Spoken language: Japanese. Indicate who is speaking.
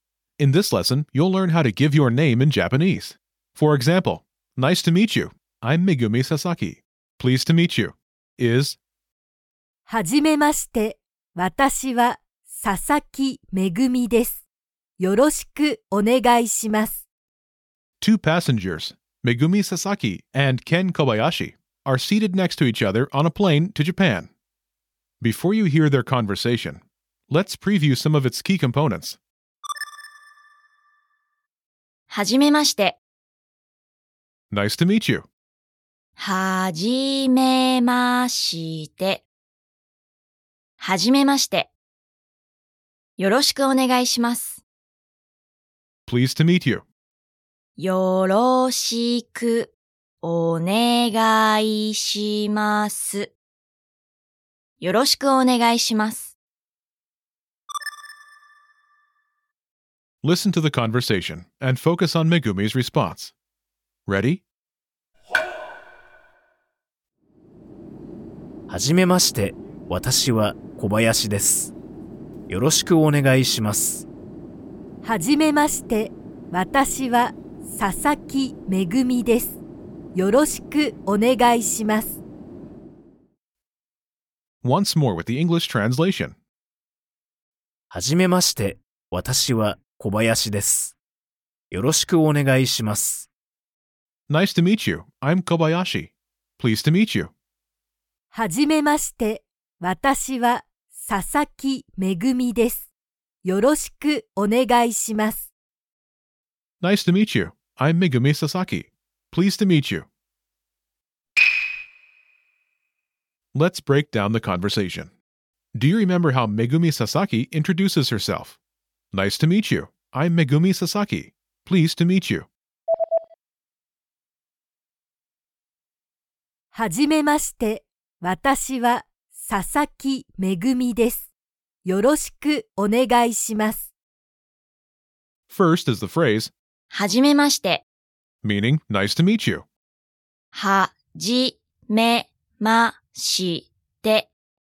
Speaker 1: In this lesson, you'll learn how to give your name in Japanese. For example, nice to meet you. I'm Megumi Sasaki. Pleased to meet you. Is
Speaker 2: はじめまして。私は佐々木めぐみです。よろしくお願いします。
Speaker 1: two passengers, Megumi Sasaki and Ken Kobayashi, are seated next to each other on a plane to Japan. Before you hear their conversation, let's preview some of its key components.
Speaker 3: はじめまして。
Speaker 1: Nice to meet you.
Speaker 3: はじめまして。はじめまして。よろしくお願いします。
Speaker 1: Pleased to meet you.
Speaker 3: よろしくお願いします。よろしくお願いします。
Speaker 1: Listen to the conversation and focus on Megumi's response. Ready?
Speaker 4: はじめまして、私は小林です。よろしくお願いします。
Speaker 2: はじめまして。私は佐々木めぐみです。よろしくお願いします。
Speaker 1: Once more with the English translation.
Speaker 4: はじめまして、私は小林です。よろしくお願いします。
Speaker 1: Nice to meet you. I'm Kobayashi. Pleased to meet you.
Speaker 2: はじめまして。私は佐々木めぐみです。よろしくお願いします。
Speaker 1: Nice to meet you. I'm Megumi Sasaki. Pleased to meet you. Let's break down the conversation. Do you remember how Megumi Sasaki introduces herself? Nice to meet you. I'm Megumi Sasaki. Pleased to meet you.
Speaker 2: はじめまして。私は佐々木めぐみです。よろしくお願いします。
Speaker 1: First is the phrase,
Speaker 3: はじめまして。
Speaker 1: meaning nice to meet you.
Speaker 3: はじめまして。